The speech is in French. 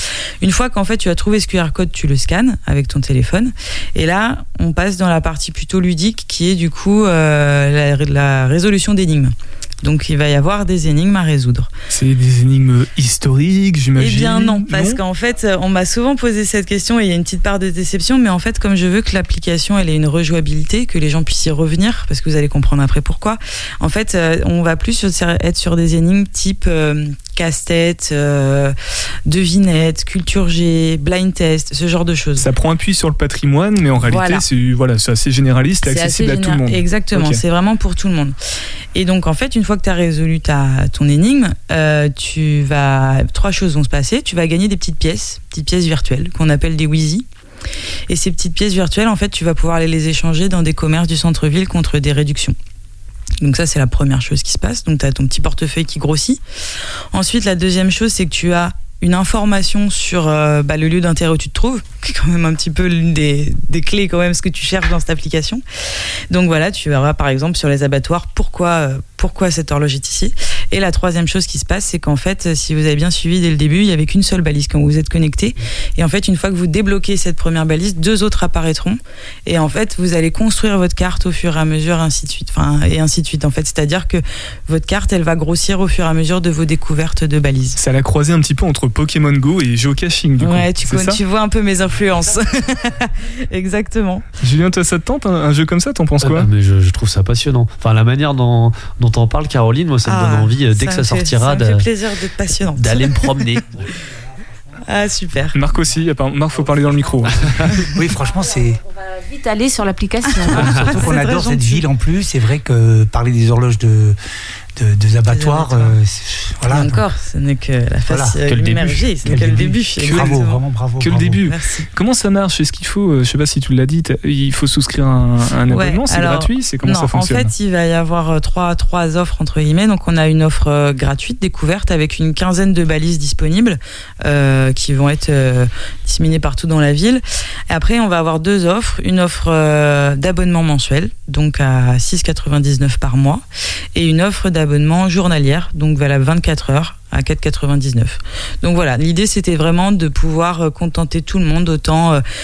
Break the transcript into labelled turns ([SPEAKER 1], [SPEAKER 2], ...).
[SPEAKER 1] Une fois qu'en fait tu as trouvé ce QR code, tu le scannes avec ton téléphone. Et là, on passe dans la partie plutôt ludique qui est du coup la, la résolution d'énigmes. Donc il va y avoir des énigmes à résoudre.
[SPEAKER 2] C'est des énigmes historiques,
[SPEAKER 1] Eh
[SPEAKER 2] j'imagine.
[SPEAKER 1] bien non, parce qu'en fait, euh, on m'a souvent posé cette question et il y a une petite part de déception, mais en fait, comme je veux que l'application elle ait une rejouabilité, que les gens puissent y revenir, parce que vous allez comprendre après pourquoi. En fait, euh, on va plus être sur des énigmes type euh, casse-tête, euh, devinette, culture G, blind test, ce genre de choses.
[SPEAKER 2] Ça prend appui sur le patrimoine, mais en réalité,
[SPEAKER 1] Voilà.
[SPEAKER 2] c'est voilà, assez généraliste et accessible
[SPEAKER 1] assez
[SPEAKER 2] à tout le monde.
[SPEAKER 1] Exactement, c'est vraiment pour tout le monde. Et donc, en fait, une fois que tu as résolu ta, ton énigme, euh, tu vas, trois choses vont se passer. Tu vas gagner des petites pièces, petites pièces virtuelles qu'on appelle des Wheezy. Et ces petites pièces virtuelles, en fait, tu vas pouvoir aller les échanger dans des commerces du centre-ville contre des réductions. Donc ça, c'est la première chose qui se passe. Donc tu as ton petit portefeuille qui grossit. Ensuite, la deuxième chose, c'est que tu as une information sur euh, bah, le lieu d'intérêt où tu te trouves, qui est quand même un petit peu l'une des, des, clés quand même ce que tu cherches dans cette application. Donc voilà, tu verras par exemple sur les abattoirs pourquoi euh, pourquoi cette horloge est ici. Et la troisième chose qui se passe, c'est qu'en fait, si vous avez bien suivi dès le début, il y avait qu'une seule balise quand vous êtes connecté. Et en fait, une fois que vous débloquez cette première balise, deux autres apparaîtront. Et en fait, vous allez construire votre carte au fur et à mesure, ainsi de suite. Enfin, et ainsi de suite. En fait, c'est-à-dire que votre carte, elle va grossir au fur et à mesure de vos découvertes de balises.
[SPEAKER 2] Ça l'a croisé un petit peu entre Pokémon Go et géocaching. Du
[SPEAKER 1] ouais,
[SPEAKER 2] coup.
[SPEAKER 1] tu, tu vois un peu mes influences. Exactement.
[SPEAKER 2] Julien, toi, ça te tente un, un jeu comme ça? T'en penses quoi?
[SPEAKER 3] ah, mais je, je, trouve ça passionnant. Enfin, la manière dont, dont on parle, Caroline, moi, ça me
[SPEAKER 1] Ah,
[SPEAKER 3] donne envie, euh, dès que ça sortira, d'aller me promener.
[SPEAKER 1] Ah, super.
[SPEAKER 2] Marc aussi, Marc, faut parler dans le micro.
[SPEAKER 4] Oui, franchement, c'est.
[SPEAKER 5] Vite aller sur l'application.
[SPEAKER 4] Surtout qu'on adore cette
[SPEAKER 1] gentil.
[SPEAKER 4] ville en plus. C'est vrai que parler des horloges de, de, des abattoirs,
[SPEAKER 1] abattoirs.
[SPEAKER 4] euh, c'est- voilà.
[SPEAKER 1] Et encore, ce n'est que la face
[SPEAKER 4] Voilà,
[SPEAKER 1] euh,
[SPEAKER 2] que le début.
[SPEAKER 1] immergée, ce n'est
[SPEAKER 4] Que
[SPEAKER 1] que
[SPEAKER 4] le début.
[SPEAKER 1] début.
[SPEAKER 4] Bravo, vraiment bravo.
[SPEAKER 2] Que le début.
[SPEAKER 1] Merci.
[SPEAKER 2] Comment ça marche Est-ce qu'il faut, euh, je sais pas si tu l'as dit, il faut souscrire un, un
[SPEAKER 1] Ouais,
[SPEAKER 2] abonnement C'est gratuit C'est comment
[SPEAKER 1] non,
[SPEAKER 2] ça fonctionne
[SPEAKER 1] En fait, il va y avoir trois, trois offres entre guillemets. Donc, on a une offre gratuite, découverte, avec une quinzaine de balises disponibles euh, qui vont être euh, disséminées partout dans la ville. Et après, on va avoir deux offres. Une offre euh, d'abonnement mensuel, donc à 6,99 par mois, et une offre d'abonnement journalière, donc valable 24 heures à 4,99. Donc voilà, l'idée c'était vraiment de pouvoir euh, contenter tout le monde, autant euh,